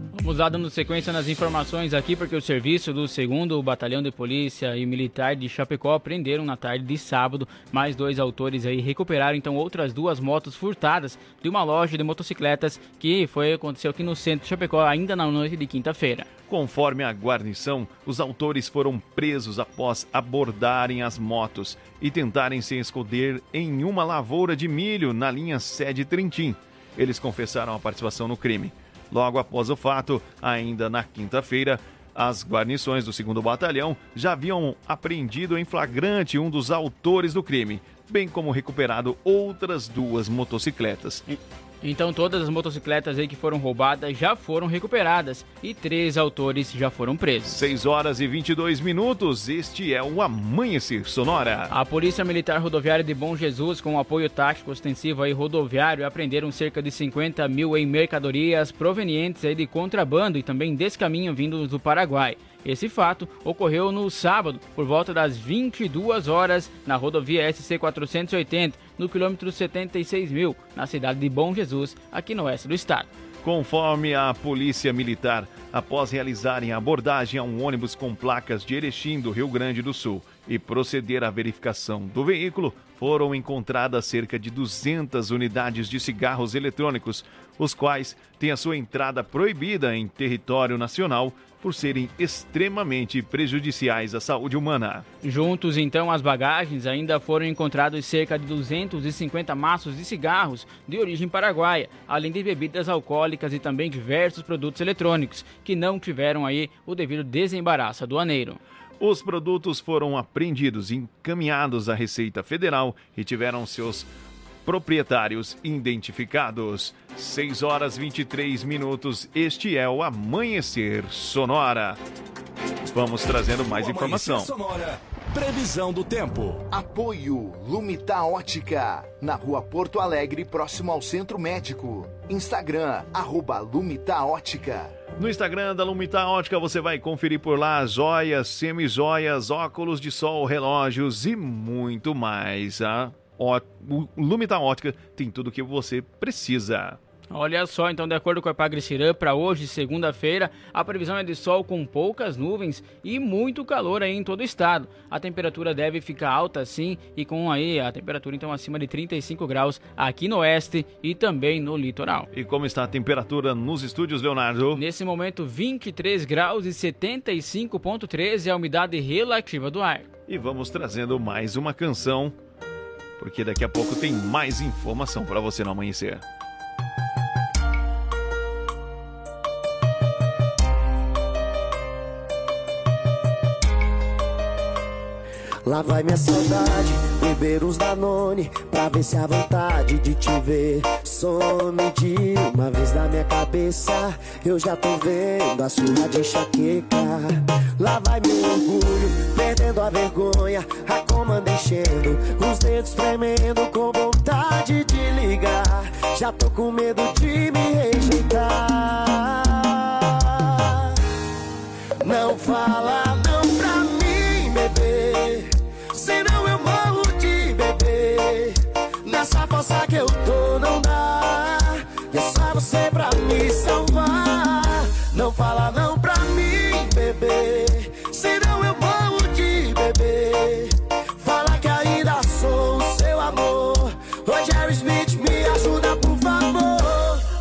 Vamos lá dando sequência nas informações aqui, porque o serviço do 2 Batalhão de Polícia e Militar de Chapecó prenderam na tarde de sábado mais dois autores aí, recuperaram então outras duas motos furtadas de uma loja de motocicletas que foi aconteceu aqui no centro de Chapecó ainda na noite de quinta-feira. Conforme a guarnição, os autores foram presos após abordarem as motos e tentarem se esconder em uma lavoura de milho na linha sede Trentim. Eles confessaram a participação no crime. Logo após o fato, ainda na quinta-feira, as guarnições do 2 Batalhão já haviam apreendido em flagrante um dos autores do crime, bem como recuperado outras duas motocicletas. Então todas as motocicletas aí que foram roubadas já foram recuperadas e três autores já foram presos. 6 horas e 22 minutos, este é o Amanhecer Sonora. A Polícia Militar Rodoviária de Bom Jesus, com apoio tático ostensivo aí rodoviário, apreenderam cerca de 50 mil em mercadorias provenientes aí de contrabando e também descaminho vindos do Paraguai. Esse fato ocorreu no sábado, por volta das 22 horas, na rodovia SC 480, no quilômetro 76 mil, na cidade de Bom Jesus, aqui no oeste do estado. Conforme a Polícia Militar, após realizarem a abordagem a um ônibus com placas de Erechim do Rio Grande do Sul e proceder à verificação do veículo, foram encontradas cerca de 200 unidades de cigarros eletrônicos, os quais têm a sua entrada proibida em território nacional por serem extremamente prejudiciais à saúde humana. Juntos, então, às bagagens ainda foram encontrados cerca de 250 maços de cigarros de origem paraguaia, além de bebidas alcoólicas e também diversos produtos eletrônicos que não tiveram aí o devido desembaraço aduaneiro. Os produtos foram apreendidos e encaminhados à Receita Federal e tiveram seus proprietários identificados. 6 horas 23 minutos. Este é o Amanhecer Sonora. Vamos trazendo mais informação. Sonora. Previsão do tempo. Apoio Lumita Ótica. Na rua Porto Alegre, próximo ao Centro Médico. Instagram, arroba Lumita Ótica. No Instagram da Lumita Ótica você vai conferir por lá joias, semijoias, óculos de sol, relógios e muito mais. A ó, Lumita Ótica tem tudo o que você precisa. Olha só, então, de acordo com a Pagre-Cirã, para hoje, segunda-feira, a previsão é de sol com poucas nuvens e muito calor aí em todo o estado. A temperatura deve ficar alta sim e com aí a temperatura então acima de 35 graus aqui no oeste e também no litoral. E como está a temperatura nos estúdios, Leonardo? Nesse momento, 23 graus e 75,13 é a umidade relativa do ar. E vamos trazendo mais uma canção, porque daqui a pouco tem mais informação para você no amanhecer. Lá vai minha saudade, beber uns Danone Pra ver se a vontade de te ver. Some de uma vez na minha cabeça Eu já tô vendo a sua de enxaqueca. Lá vai meu orgulho, perdendo a vergonha A comanda enchendo, os dedos tremendo Com vontade de ligar. Já tô com medo de me rejeitar. Não fala Nessa força que eu tô não dá. E é só você pra me salvar. Não fala não pra mim, bebê. Senão eu morro de beber Fala que ainda sou o seu amor. Ô Jerry Smith, me ajuda por favor.